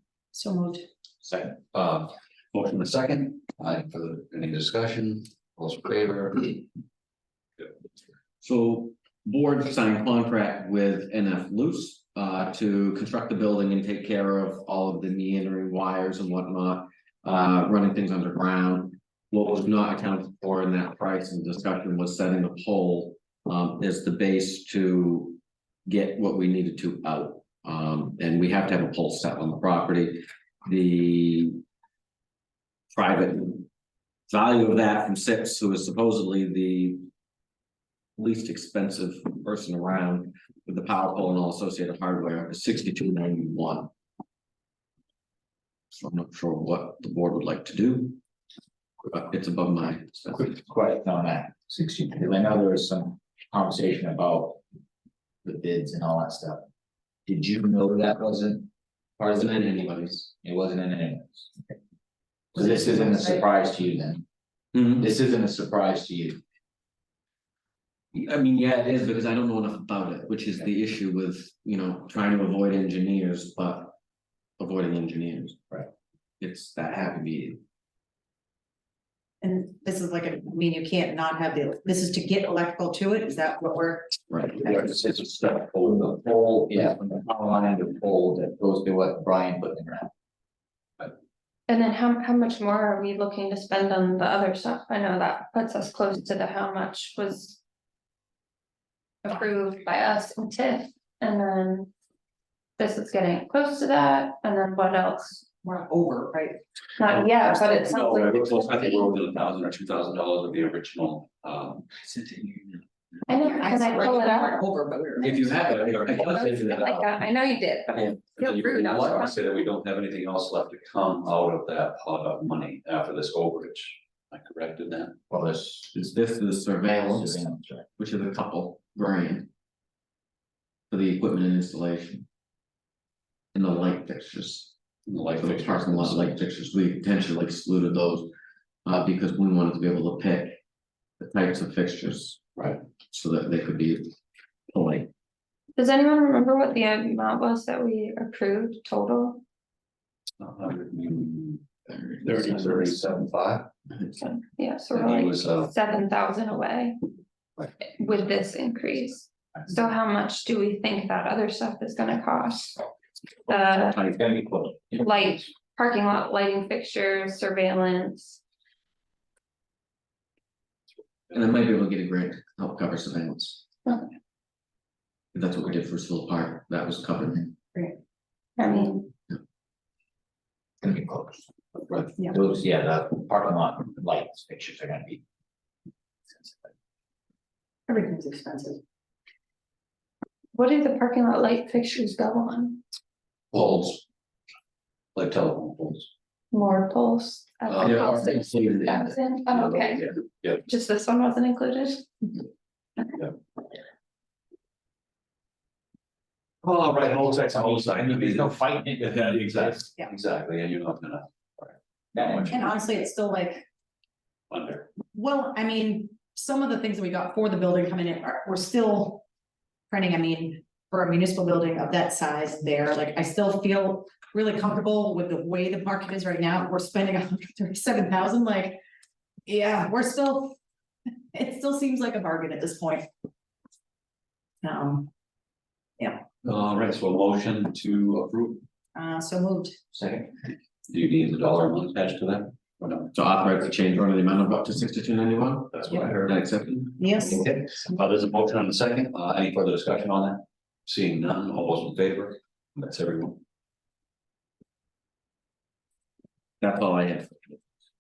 So moved. Second, uh, motion in a second, I, for any discussion, all those in favor, So board signed contract with NF Loose uh to construct the building and take care of all of the meandering wires and whatnot. Uh, running things underground. What was not accounted for in that price and discussion was setting a pole um as the base to. Get what we needed to out, um, and we have to have a pole set on the property. The. Private. Value of that from Sips, who is supposedly the least expensive person around with the power pole and all associated hardware is sixty-two ninety-one. So I'm not sure what the board would like to do. Uh, It's above my. expense. Quick question on that sixteen, because I know there was some conversation about the bids and all that stuff. Did you know that wasn't, Or is it in anybody's? it wasn't in any? So this isn't a surprise to you then? I This isn't a surprise to you? mean, yeah, it is because I don't know enough about it, which is the issue with, you know, trying to avoid engineers, but avoiding engineers. Right. It's that happy medium. And this is like, a- I mean, you can't not have the, this is to get electrical to it, is that what we're, Right. It's a step pole, the pole, yeah, from the power line to the pole that goes to what Brian put in the ground. And then how, how much more are we looking to spend on the other stuff? I know that puts us close to the how much was. Approved by us and TIF, and then. This is getting close to that, and then what else? we're over, right? Not yet, but it sounds like. Oh, I think we're over a thousand or two thousand dollars of the original, um. I know, can I pull it up? We're Over, but we're. If you have it, I- I I can send you that out. know you did, but I feel rude, I was I say that we don't have anything else left to come out of that pot of money after this overage, I corrected that. Well, this. Is this the surveillance? Yeah, that's right. which is a couple grand. For the equipment and installation. And the light fixtures, And the like light the fixtures. parking lot light fixtures, we potentially excluded those. Uh, because we wanted to be able to pick the types of fixtures. Right. So that they could be polite. Does anyone remember what the amount was that we approved total? Thirty, thirty-seven, five. Yeah, so And he we're was, uh, like seven thousand away. Right. With this increase, so how much do we think that other stuff is gonna cost? The It's gonna be close. light, parking lot lighting fixtures, surveillance, And I might be able to get a grant to help cover surveillance. Okay. That's what we did for Silver Park, that was covered. I mean, It's gonna be close. Right, Yeah. those, yeah, the parking lot lights pictures are gonna be. Everything's expensive. what do the parking lot light fixtures go on? poles. Like telephone poles. More poles? at Uh, the Oh, Yeah, ours cost of included in that. 6,000? Oh, okay, Yeah, just this one wasn't included? Well, right, whole sex, whole side. There's no fighting it. Yeah, exactly, Yeah. exactly, and you're not gonna That much. And honestly, it's still like, under, well, I mean, some of the things that we got for the building coming in are, we're still. Printing, I mean, for a municipal building of that size there, like, I still feel really comfortable with the way the market is right now, we're spending hundred thirty-seven thousand, like. Yeah, we're still, it still seems like a bargain at this point. Um, all right, so a motion to approve, uh, so moved. second. Do you need the dollar amount attached to that, or no? To authorize the change order, in the amount of up to sixty-two ninety-one, That's what I heard. that accepted? Yes, Okay, uh, there's a motion on the second, uh, any further discussion on that? Seeing none, all those in favor, that's everyone. That's all I have.